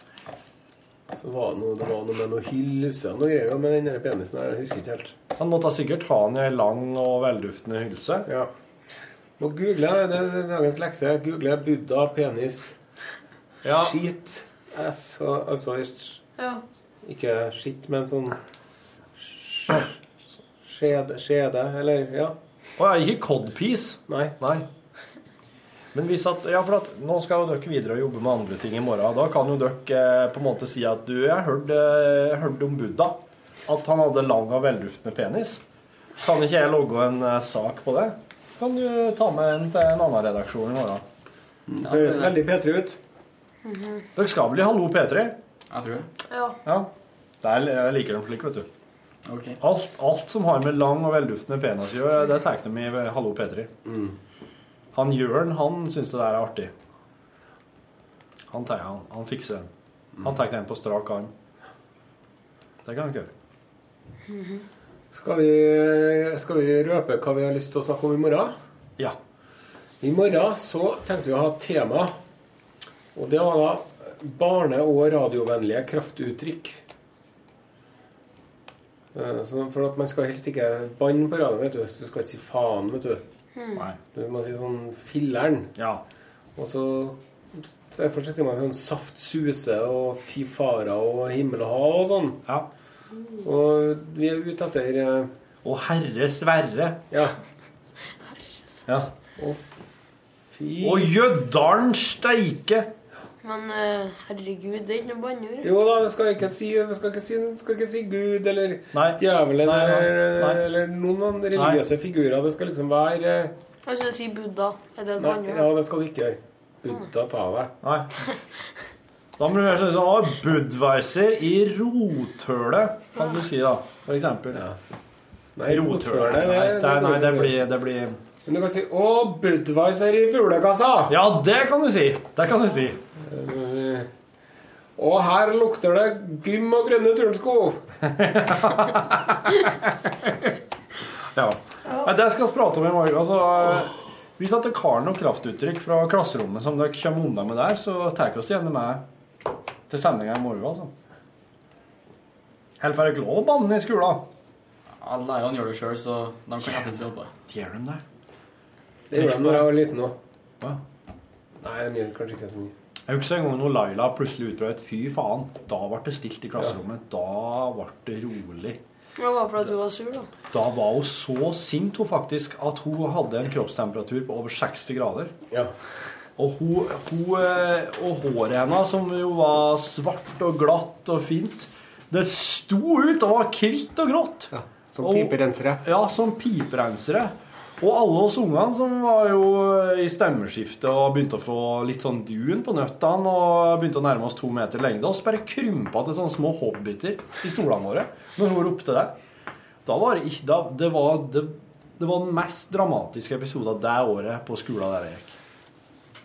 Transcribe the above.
Så var det, noe, det var noe med noe hylse og noe greier ja, med den der penisen her. Jeg husker ikke helt. Han måtte sikkert ha den i ei lang og velduftende hylse. Ja. Må google det. Det er dagens lekse. Google Buddha, penis, skit, ass og- Altså Ja. ikke skitt, men sånn sk- skjede, skjede eller ja. Å ja, ikke codpiece. Nei. Men hvis at, ja, for at nå skal jo dere videre og jobbe med andre ting i morgen. Da kan jo dere eh, på en måte si at du, jeg hørte, jeg hørte om Buddha. At han hadde lang og velduftende penis. Kan ikke jeg logge en eh, sak på det? Kan du ta med en til en annen redaksjon i morgen? Det høres veldig P3 ut. Mhm. Dere skal vel i Hallo P3? Jeg tror det. Ja. Ja. Der, jeg liker dem slik, vet du. Alt, alt som har med lang og velduftende penis å gjøre, det tar de i eh, Hallo P3. Han Jørn, han syns det der er artig. Han, tar, han, han fikser den. Han tar den på strak arm. Det kan han ikke gjøre. Skal vi, skal vi røpe hva vi har lyst til å snakke om i morgen? Ja. I morgen så tenkte vi å ha et tema. Og det var da barne- og radiovennlige kraftuttrykk. Eh, Så for at man skal helst ikke banne på radioen, vet du. Du skal ikke si faen, vet du. Mm. Nei. Du må si sånn filler'n. Og så derfor så sier man sånn saft suse og fy fara og himmel og hav og sånn. Og vi er ute etter eh, Å herre sverre. Ja. ja. Og fy Å jødalen steike! Men eh, herregud, det er ikke noe banneord. Jo da, det skal ikke si, det skal ikke si, det skal ikke si Gud eller djevelen Nei, nei, eller, nei. eller noen andre religiøse figurer. Det skal liksom være eh, Altså, jeg sier Buddha. Er det et Nei, ja, banneord? det skal du ikke gjøre. Buddha ta deg. Nei. Da må du være sånn sånn «Å, Budweiser i rothølet, kan du si, da. For eksempel. Nei, rothølet, det- Nei, det, det nei, det blir- blir, det blir Men du kan si 'Å, Budwiser i fuglekassa'! Ja, det kan du si! Det kan du si. Og her lukter det gym og grønne turnsko. Ja. Nei, Det skal vi prate om i morgen. Altså, hvis at dere har noen kraftuttrykk fra klasserommet som dere kommer unna med der, så tar dere oss gjerne med til sendinga i morgen. altså. Eller får dere lov å banne i skolen? Alle lærerne gjør det sjøl, så de kan nesten se på det. Gjør de det? Det gjorde de da jeg var liten òg. Nei, de gjør kanskje ikke så mye. Jeg husker en gang når Laila plutselig utbrøt 'fy faen'. Da ble det stilt i klasserommet. Da ble det rolig. Det var fordi du var sur, da. Da var hun så sint hun faktisk at hun hadde en kroppstemperatur på over 60 grader. Og, hun, hun, eh, og håret hennes, som jo var svart og glatt og fint, det sto ut og var hvitt og grått. som Og- piperensere. Ja, som piperensere. Og alle oss ungene som var jo eh, i stemmeskiftet og begynte å få litt sånn dun på nøttene og begynte å nærme oss to meter lengde, oss bare krympa til sånne små hobbiter i stolene våre når hun ropte det. Da var det ikke, da, det, var, det, det var den mest dramatiske episoden det året på skolen der jeg gikk.